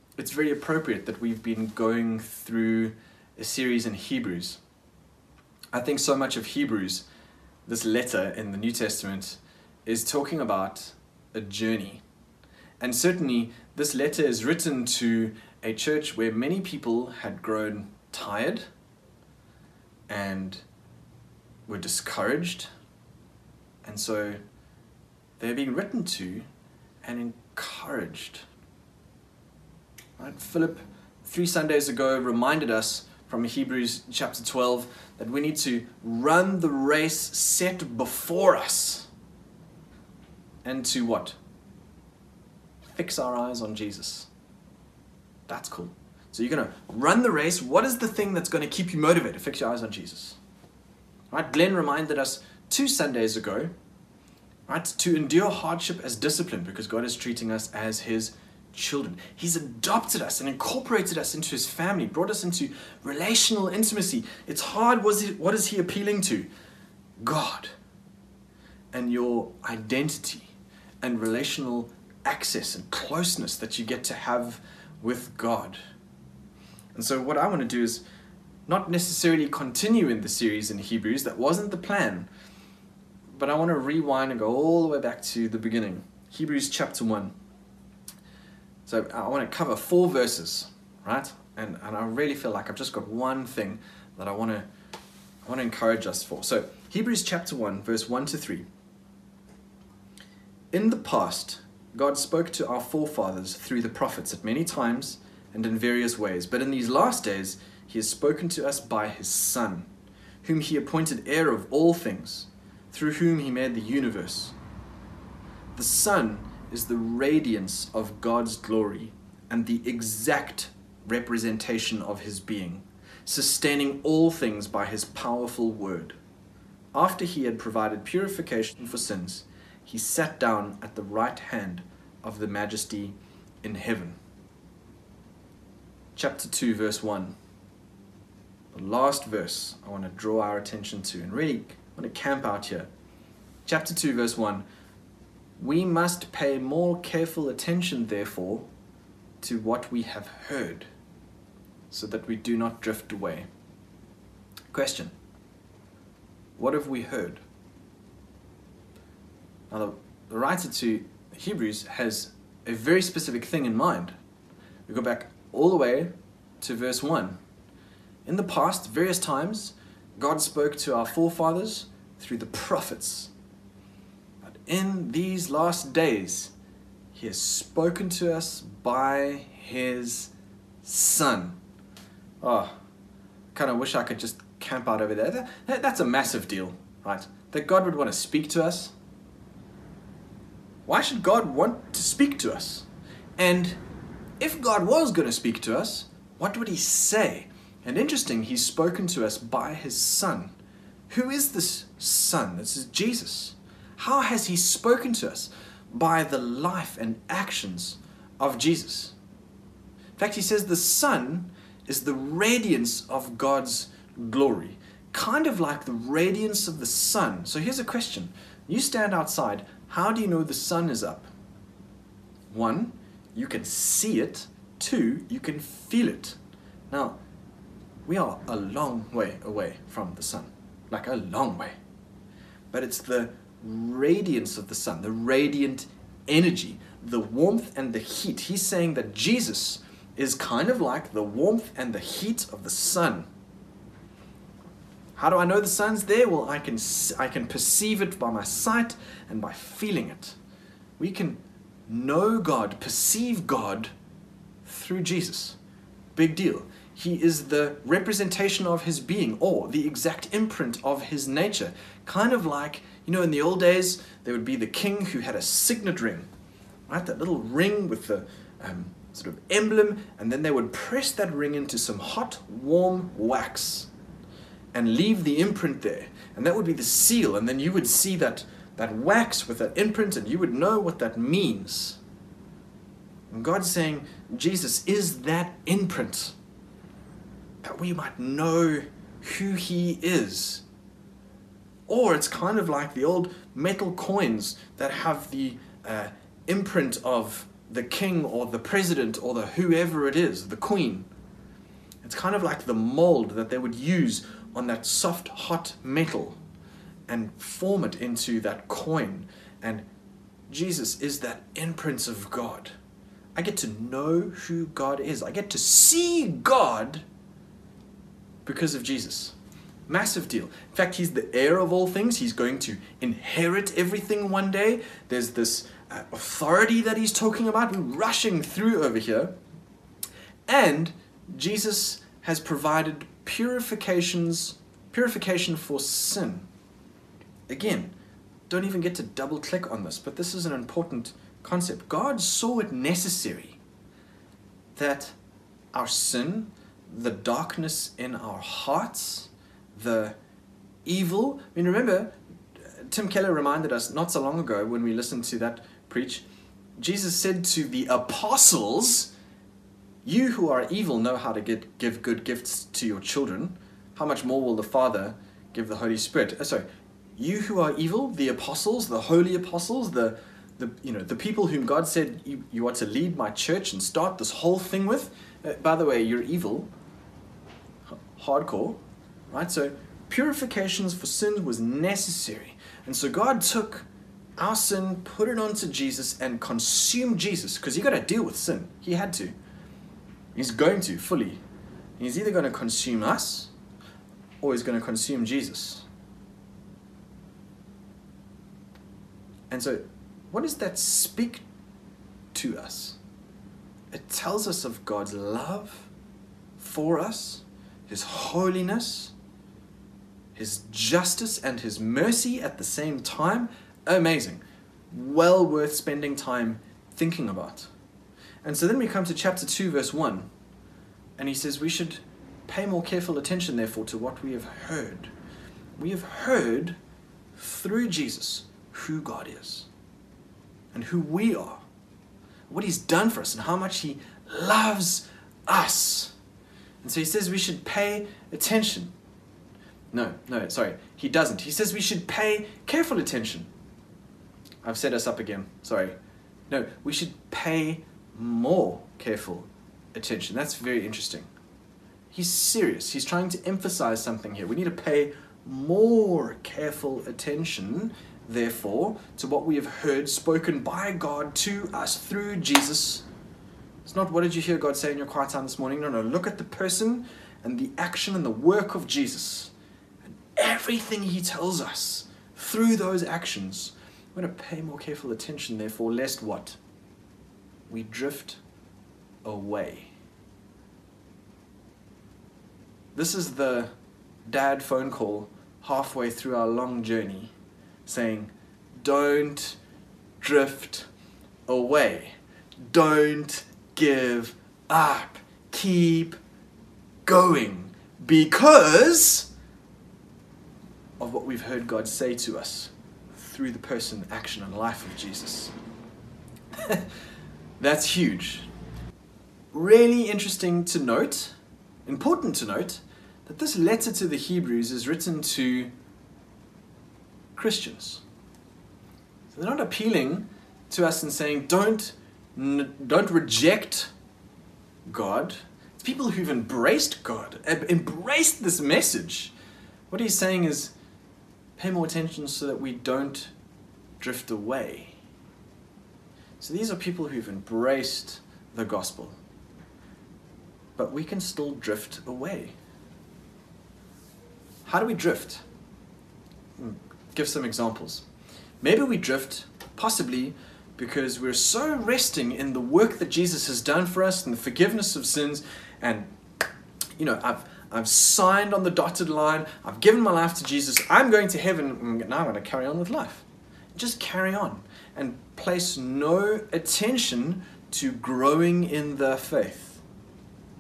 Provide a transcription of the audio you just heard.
it's very appropriate that we've been going through a series in Hebrews. I think so much of Hebrews, this letter in the New Testament, is talking about a journey. And certainly, this letter is written to a church where many people had grown tired and were discouraged. And so they're being written to and encouraged. Right? Philip, three Sundays ago, reminded us from Hebrews chapter 12 that we need to run the race set before us and to what? Fix our eyes on Jesus. That's cool. So you're going to run the race. What is the thing that's going to keep you motivated? Fix your eyes on Jesus. Right? Glenn reminded us two Sundays ago, right, to endure hardship as discipline because God is treating us as his children. He's adopted us and incorporated us into his family, brought us into relational intimacy. It's hard. What is he appealing to? God and your identity and relational access and closeness that you get to have with God. And so, what I want to do is not necessarily continue in the series in Hebrews, that wasn't the plan, but I want to rewind and go all the way back to the beginning. Hebrews chapter 1. So I want to cover four verses, right? And, and I really feel like I've just got one thing that I want to I want to encourage us for. So Hebrews chapter 1, verse 1 to 3. In the past, God spoke to our forefathers through the prophets at many times and in various ways, but in these last days, He has spoken to us by His Son, whom He appointed heir of all things, through whom He made the universe. The Son is the radiance of God's glory and the exact representation of his being, sustaining all things by his powerful word. After he had provided purification for sins, he sat down at the right hand of the majesty in heaven. Chapter 2, verse 1. The last verse I want to draw our attention to and really I want to camp out here. Chapter 2, verse 1 we must pay more careful attention, therefore, to what we have heard, so that we do not drift away. Question What have we heard? Now, the, writer to Hebrews has a very specific thing in mind. We go back all the way to verse 1. In the past, various times, God spoke to our forefathers through the prophets But in these last days, He has spoken to us by His Son. Ah, oh, kind of wish I could just camp out over there. That, that's a massive deal, right? That God would want to speak to us. Why should God want to speak to us? And if God was going to speak to us, what would He say? And interesting, He's spoken to us by His Son. Who is this Son? This is Jesus. How has he spoken to us? By the life and actions of Jesus. In fact, he says the Son is the radiance of God's glory, kind of like the radiance of the sun. So here's a question You stand outside, how do you know the sun is up? One, you can see it. Two, you can feel it. Now, we are a long way away from the sun, like a long way. But it's the radiance of the sun, the radiant energy, the warmth and the heat. He's saying that Jesus is kind of like the warmth and the heat of the sun. How do I know the sun's there? Well, I can, I can perceive it by my sight and by feeling it. We can know God, perceive God through Jesus. Big deal. He is the representation of his being or the exact imprint of his nature. Kind of like you know, in the old days, there would be the king who had a signet ring, right? That little ring with the um, sort of emblem, and then they would press that ring into some hot, warm wax and leave the imprint there. And that would be the seal, and then you would see that, that wax with that imprint, and you would know what that means. And God's saying, Jesus is that imprint, that we might know who He is or it's kind of like the old metal coins that have the uh, imprint of the king or the president or the whoever it is, the queen. It's kind of like the mold that they would use on that soft, hot metal and form it into that coin. And Jesus is that imprint of God. I get to know who God is. I get to see God because of Jesus. Massive deal. In fact, he's the heir of all things. He's going to inherit everything one day. There's this uh, authority that he's talking about rushing through over here. And Jesus has provided purifications, purification for sin. Again, don't even get to double click on this, but this is an important concept. God saw it necessary that our sin, the darkness in our hearts, the evil. I mean, remember, Tim Keller reminded us not so long ago when we listened to that preach. Jesus said to the apostles, You who are evil know how to get, give good gifts to your children. How much more will the Father give the Holy Spirit? Uh, sorry, you who are evil, the apostles, the holy apostles, the, the, you know, the people whom God said you, you are to lead my church and start this whole thing with. Uh, by the way, you're evil. Hardcore. Right? So purifications for sin was necessary. And so God took our sin, put it onto Jesus, and consumed Jesus because he got to deal with sin. He had to. He's going to fully. He's either going to consume us or he's going to consume Jesus. And so, what does that speak to us? It tells us of God's love for us, His holiness, His justice, and His mercy at the same time. Amazing. Well worth spending time thinking about. And so then we come to chapter 2, verse 1, and he says, We should pay more careful attention, therefore, to what we have heard. We have heard through Jesus who God is and who we are, what He's done for us, and how much He loves us. And so He says we should pay attention. No, no, sorry, He doesn't. He says we should pay careful attention. I've set us up again, sorry. No, we should pay more careful attention. That's very interesting. He's serious. He's trying to emphasize something here. We need to pay more careful attention therefore, to what we have heard spoken by God to us through Jesus. It's not what did you hear God say in your quiet time this morning? No, no. Look at the person and the action and the work of Jesus. And everything he tells us through those actions. We're going to pay more careful attention, therefore, lest what? We drift away. This is the dad phone call halfway through our long journey saying, Don't drift away. Don't give up. Keep going because of what we've heard God say to us through the person, action, and life of Jesus. That's huge. Really interesting to note, important to note, that this letter to the Hebrews is written to Christians. So they're not appealing to us and saying, don't, don't reject God. It's people who've embraced God, embraced this message. What he's saying is, pay more attention so that we don't drift away. So these are people who've embraced the gospel. But we can still drift away. How do we drift? Hmm give some examples. Maybe we drift, possibly because we're so resting in the work that Jesus has done for us and the forgiveness of sins and you know, I've I've signed on the dotted line. I've given my life to Jesus. I'm going to heaven. Now I'm going to carry on with life. Just carry on and place no attention to growing in the faith,